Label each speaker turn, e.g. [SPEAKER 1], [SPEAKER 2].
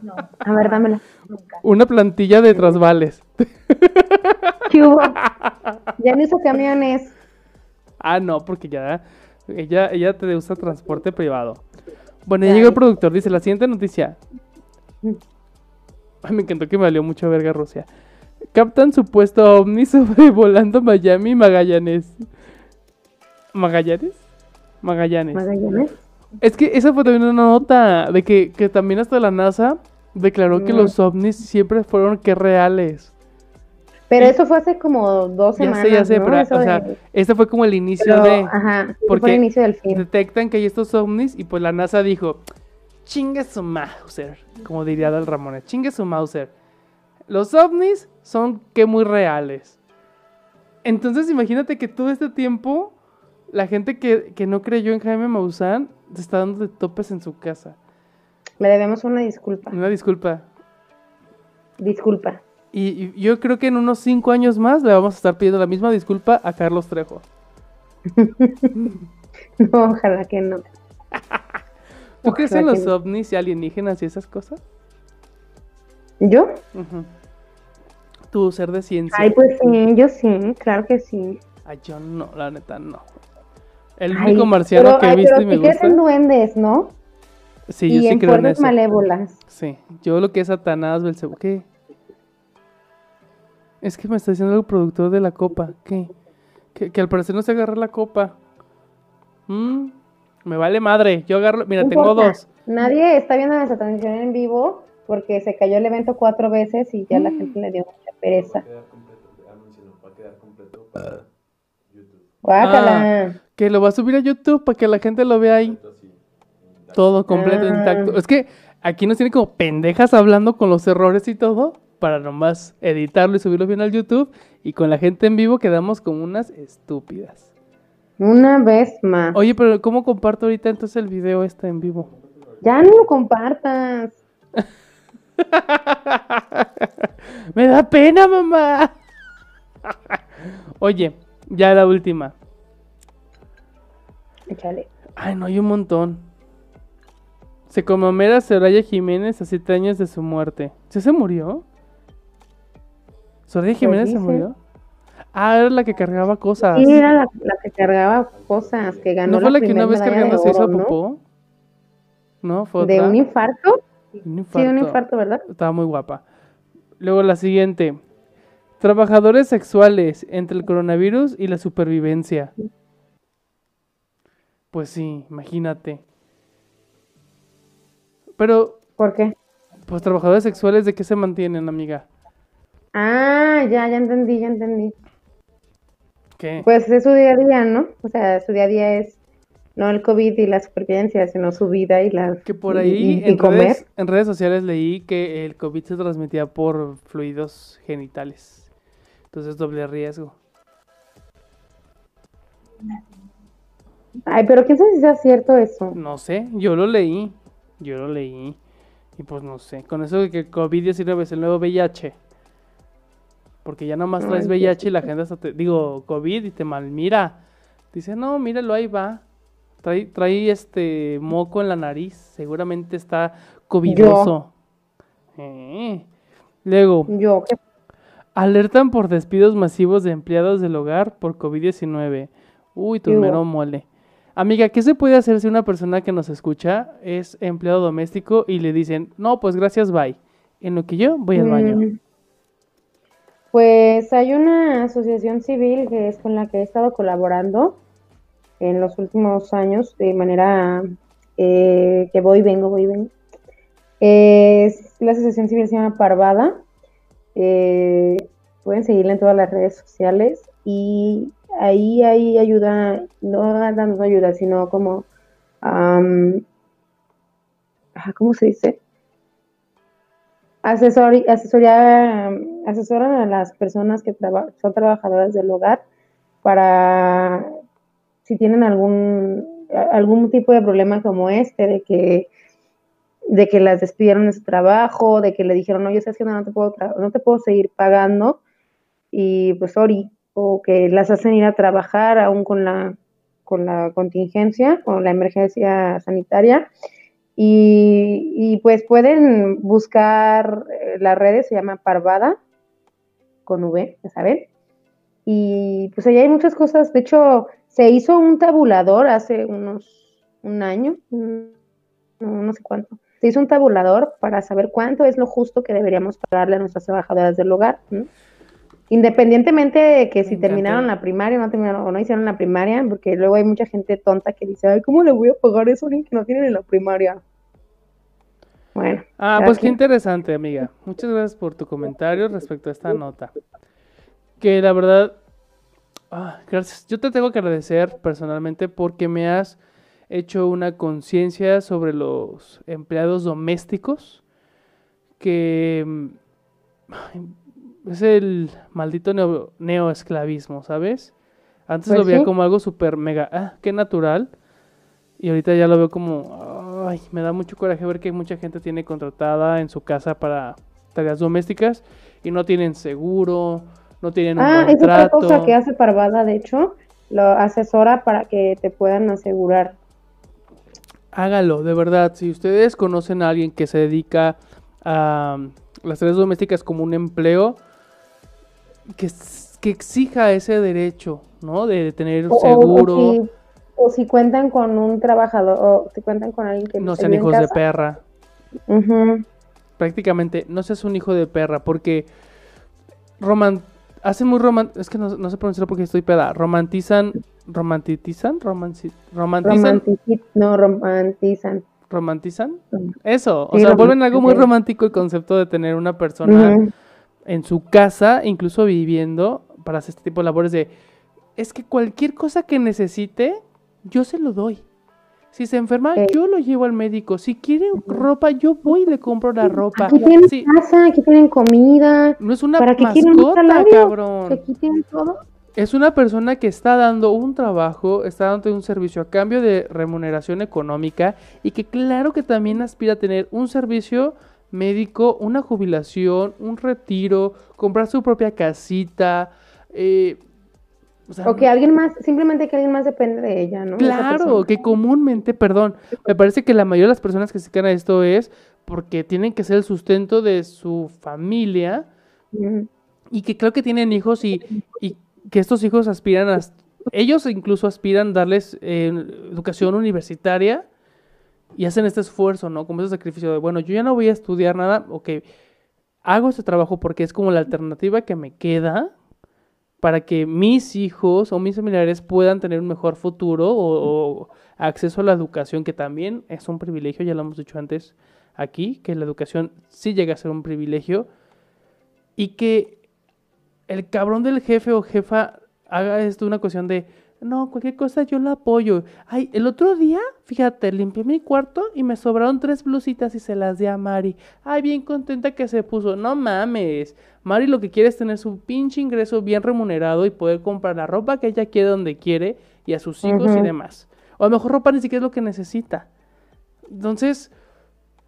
[SPEAKER 1] A ver, dámela.
[SPEAKER 2] Una plantilla de trasvales.
[SPEAKER 1] ¿Qué hubo? Ya no hizo camiones.
[SPEAKER 2] Ah, no, porque ya ella, ella te usa transporte privado. Bueno, ya llegó el productor, dice la siguiente noticia. Ay, me encantó que me valió mucho verga Rusia. Captan supuesto ovni sobrevolando Miami y Magallanes. ¿Magallanes? Magallanes.
[SPEAKER 1] Magallanes.
[SPEAKER 2] Es que esa fue también una nota de que, que también hasta la NASA declaró que
[SPEAKER 1] Mm.
[SPEAKER 2] los ovnis siempre fueron que reales.
[SPEAKER 1] Pero eso fue hace como dos
[SPEAKER 2] Ya
[SPEAKER 1] semanas.
[SPEAKER 2] sé, ya sé,
[SPEAKER 1] ¿no?
[SPEAKER 2] pero
[SPEAKER 1] Eso
[SPEAKER 2] o sea,
[SPEAKER 1] de-
[SPEAKER 2] este fue como el inicio
[SPEAKER 1] pero,
[SPEAKER 2] de...
[SPEAKER 1] Ajá,
[SPEAKER 2] porque
[SPEAKER 1] fue el inicio del fin.
[SPEAKER 2] detectan que hay estos ovnis y pues la NASA dijo, chingue su Mauser, como diría Dal Ramones, chingue su Mauser. Los ovnis son que muy reales. Entonces imagínate que todo este tiempo la gente que, que no creyó en Jaime Maussan se está dando de topes en su casa.
[SPEAKER 1] Le debemos una disculpa.
[SPEAKER 2] Una disculpa.
[SPEAKER 1] Disculpa.
[SPEAKER 2] Y, y yo creo que en unos cinco años más le vamos a estar pidiendo la misma disculpa a Carlos Trejo.
[SPEAKER 1] No, ojalá que no.
[SPEAKER 2] ¿Tú crees en los ovnis y alienígenas y esas cosas?
[SPEAKER 1] ¿Yo?
[SPEAKER 2] Tu ser de ciencia.
[SPEAKER 1] Ay, pues sí, yo sí, claro que sí.
[SPEAKER 2] Ay, yo no, la neta no. El
[SPEAKER 1] Ay,
[SPEAKER 2] único marciano
[SPEAKER 1] pero-
[SPEAKER 2] que he
[SPEAKER 1] ay,
[SPEAKER 2] visto
[SPEAKER 1] pero
[SPEAKER 2] y me gusta.
[SPEAKER 1] en duendes, ¿no?
[SPEAKER 2] Sí, yo
[SPEAKER 1] y
[SPEAKER 2] sí
[SPEAKER 1] en
[SPEAKER 2] creo en eso.
[SPEAKER 1] malévolas.
[SPEAKER 2] Sí, yo lo que es Satanás, Belcebú. ¿Qué? Es que me está diciendo el productor de la copa. ¿Qué? Que, que al parecer no se agarra la copa. Mm, me vale madre. Yo agarro. Mira,
[SPEAKER 1] No
[SPEAKER 2] tengo
[SPEAKER 1] importa.
[SPEAKER 2] dos.
[SPEAKER 1] Nadie está viendo nuestra transmisión en vivo porque se cayó el evento cuatro veces y ya la
[SPEAKER 2] Mm.
[SPEAKER 1] gente le dio mucha pereza.
[SPEAKER 3] quedar completo, anúncialo, va a quedar completo para YouTube.
[SPEAKER 1] Guácala.
[SPEAKER 2] Que lo va a subir a YouTube para que la gente lo vea ahí. Todo completo,
[SPEAKER 1] Ah.
[SPEAKER 2] intacto. Es que aquí nos tienen como pendejas hablando con los errores y todo. Para nomás editarlo y subirlo bien al YouTube. Y con la gente en vivo quedamos como unas estúpidas.
[SPEAKER 1] Una vez más.
[SPEAKER 2] Oye, pero ¿cómo comparto ahorita entonces el video este en vivo?
[SPEAKER 1] Ya no lo compartas.
[SPEAKER 2] Me da pena, mamá. Oye, ya la última.
[SPEAKER 1] Échale.
[SPEAKER 2] Ay, no, hay un montón. Se conmemora Soraya Jiménez a siete años de su muerte. ¿Sí se murió? ¿Soraya Jiménez se murió? Ah, era la que cargaba cosas.
[SPEAKER 1] Sí, era la, la que cargaba cosas, que ganó
[SPEAKER 2] ¿No fue la que una vez cargando se hizo
[SPEAKER 1] ¿no?
[SPEAKER 2] popó? ¿No? ¿Fue
[SPEAKER 1] ¿De un infarto?
[SPEAKER 2] Un
[SPEAKER 1] Sí, de un
[SPEAKER 2] infarto.
[SPEAKER 1] infarto, ¿verdad?
[SPEAKER 2] Estaba muy guapa. Luego la siguiente. Trabajadores sexuales entre el coronavirus y la supervivencia. Pues sí, imagínate. Pero,
[SPEAKER 1] ¿Por qué?
[SPEAKER 2] pues trabajadores sexuales, ¿de qué se mantienen, amiga?
[SPEAKER 1] Ah, ya, ya entendí, ya entendí.
[SPEAKER 2] ¿Qué?
[SPEAKER 1] Pues es su día a día, ¿no? O sea, su día a día es no el COVID y la supervivencia, sino su vida y la
[SPEAKER 2] Que por ahí
[SPEAKER 1] y, y
[SPEAKER 2] en,
[SPEAKER 1] comer.
[SPEAKER 2] redes, en redes sociales leí que el COVID se transmitía por fluidos genitales. Entonces doble riesgo.
[SPEAKER 1] Ay, pero quién sabe si sea cierto eso.
[SPEAKER 2] No sé, yo lo leí. Yo lo leí. Y pues no sé. Con eso de que el COVID-19 es el nuevo VIH. Porque ya nomás traes VIH y la gente hasta te. Digo, COVID y te malmira. Dice, no, míralo, ahí va. Trae, trae este moco en la nariz. Seguramente está covidoso. Eh. Luego,
[SPEAKER 1] Yo,
[SPEAKER 2] alertan por despidos masivos de empleados del hogar por COVID-19. Uy, tu mero mole. Amiga, ¿qué se puede hacer si una persona que nos escucha es empleado doméstico y le dicen, no, pues gracias, bye? En lo que yo voy al baño.
[SPEAKER 1] Mm. Pues hay una asociación civil que es con la que he estado colaborando en los últimos años de manera eh, que voy, vengo, voy, vengo. Es, la asociación civil se llama Parvada. Eh, pueden seguirla en todas las redes sociales y ahí hay ayuda, no dando ayuda, sino como, ajá, ¿cómo se dice? Asesor, asesoría, asesoran a las personas que traba- son trabajadoras del hogar para si tienen algún algún tipo de problema como este, de que de que las despidieron de su trabajo, de que le dijeron, oye, sabes que no, no te puedo no te puedo seguir pagando, y pues sorry, o que las hacen ir a trabajar aún con la con la contingencia, con la emergencia sanitaria, y, y, pues pueden buscar eh, las redes, se llama Parvada, con V, ya saben, y pues allá hay muchas cosas, de hecho, se hizo un tabulador hace unos, un año, no, no sé cuánto, se hizo un tabulador para saber cuánto es lo justo que deberíamos pagarle a nuestras trabajadoras del hogar. Independientemente de que si terminaron la primaria o no terminaron o no hicieron la primaria, porque luego hay mucha gente tonta que dice, ay, ¿cómo le voy a pagar eso a alguien que no tiene ni la primaria? Bueno.
[SPEAKER 2] Ah, pues qué interesante, amiga. Muchas gracias por tu comentario respecto a esta nota. Que la verdad, ah, gracias. Yo te tengo que agradecer personalmente porque me has hecho una conciencia sobre los empleados domésticos que mm, es el maldito neo- neoesclavismo, ¿sabes? Antes
[SPEAKER 1] Pues
[SPEAKER 2] lo veía
[SPEAKER 1] sí.
[SPEAKER 2] como algo súper mega, ah, qué natural. Y ahorita ya lo veo como, ay, me da mucho coraje ver que mucha gente tiene contratada en su casa para tareas domésticas y no tienen seguro, no tienen un
[SPEAKER 1] Ah,
[SPEAKER 2] buen
[SPEAKER 1] es otra cosa que hace Parvada, de hecho, lo asesora para que te puedan asegurar.
[SPEAKER 2] Hágalo, de verdad. Si ustedes conocen a alguien que se dedica a las tareas domésticas como un empleo, que, exija ese derecho, ¿no? De tener
[SPEAKER 1] O, o- o
[SPEAKER 2] seguro,
[SPEAKER 1] si, o si cuentan con un trabajador, o si cuentan con alguien que
[SPEAKER 2] no sean hijos de perra. Prácticamente no seas un hijo de perra porque roman hacen muy roman es que no, no sé pronunciarlo porque estoy peda romantizan romantizan romanci- romantizan
[SPEAKER 1] Romantici- no, romantizan.
[SPEAKER 2] romantizan eso o
[SPEAKER 1] Sí,
[SPEAKER 2] sea vuelven algo muy romántico el concepto de tener una persona. En su casa incluso viviendo para hacer este tipo de labores de es que cualquier cosa que necesite yo se lo doy si se enferma, yo lo llevo al médico. Si quiere ropa, yo voy y le compro la ropa.
[SPEAKER 1] Aquí tienen
[SPEAKER 2] Sí,
[SPEAKER 1] casa, aquí tienen comida.
[SPEAKER 2] no es una
[SPEAKER 1] ¿Para
[SPEAKER 2] mascota,
[SPEAKER 1] salario?
[SPEAKER 2] cabrón.
[SPEAKER 1] Aquí tienen todo.
[SPEAKER 2] Es una persona que está dando un trabajo, está dando un servicio a cambio de remuneración económica y que claro que también aspira a tener un servicio médico, una jubilación, un retiro, comprar su propia casita. eh, o sea,
[SPEAKER 1] O que alguien más, simplemente que alguien más depende de ella, ¿no?
[SPEAKER 2] Claro, que comúnmente, perdón, me parece que la mayoría de las personas que se dedican a esto es porque tienen que ser el sustento de su familia y que creo que tienen hijos y, y que estos hijos aspiran a... Ellos incluso aspiran darles eh, educación universitaria y hacen este esfuerzo, ¿no? Como ese sacrificio de, bueno, yo ya no voy a estudiar nada, ok, hago este trabajo porque es como la alternativa que me queda para que mis hijos o mis familiares puedan tener un mejor futuro o, o acceso a la educación, que también es un privilegio, ya lo hemos dicho antes aquí, que la educación sí llega a ser un privilegio y que el cabrón del jefe o jefa haga esto una cuestión de, no, cualquier cosa yo la apoyo. Ay, el otro día, fíjate, limpié mi cuarto y me sobraron tres blusitas y se las di a Mari. Ay, bien contenta que se puso. No mames. Mari lo que quiere es tener su pinche ingreso bien remunerado y poder comprar la ropa que ella quiere donde quiere y a sus hijos y demás. O a lo mejor ropa ni siquiera es lo que necesita. Entonces,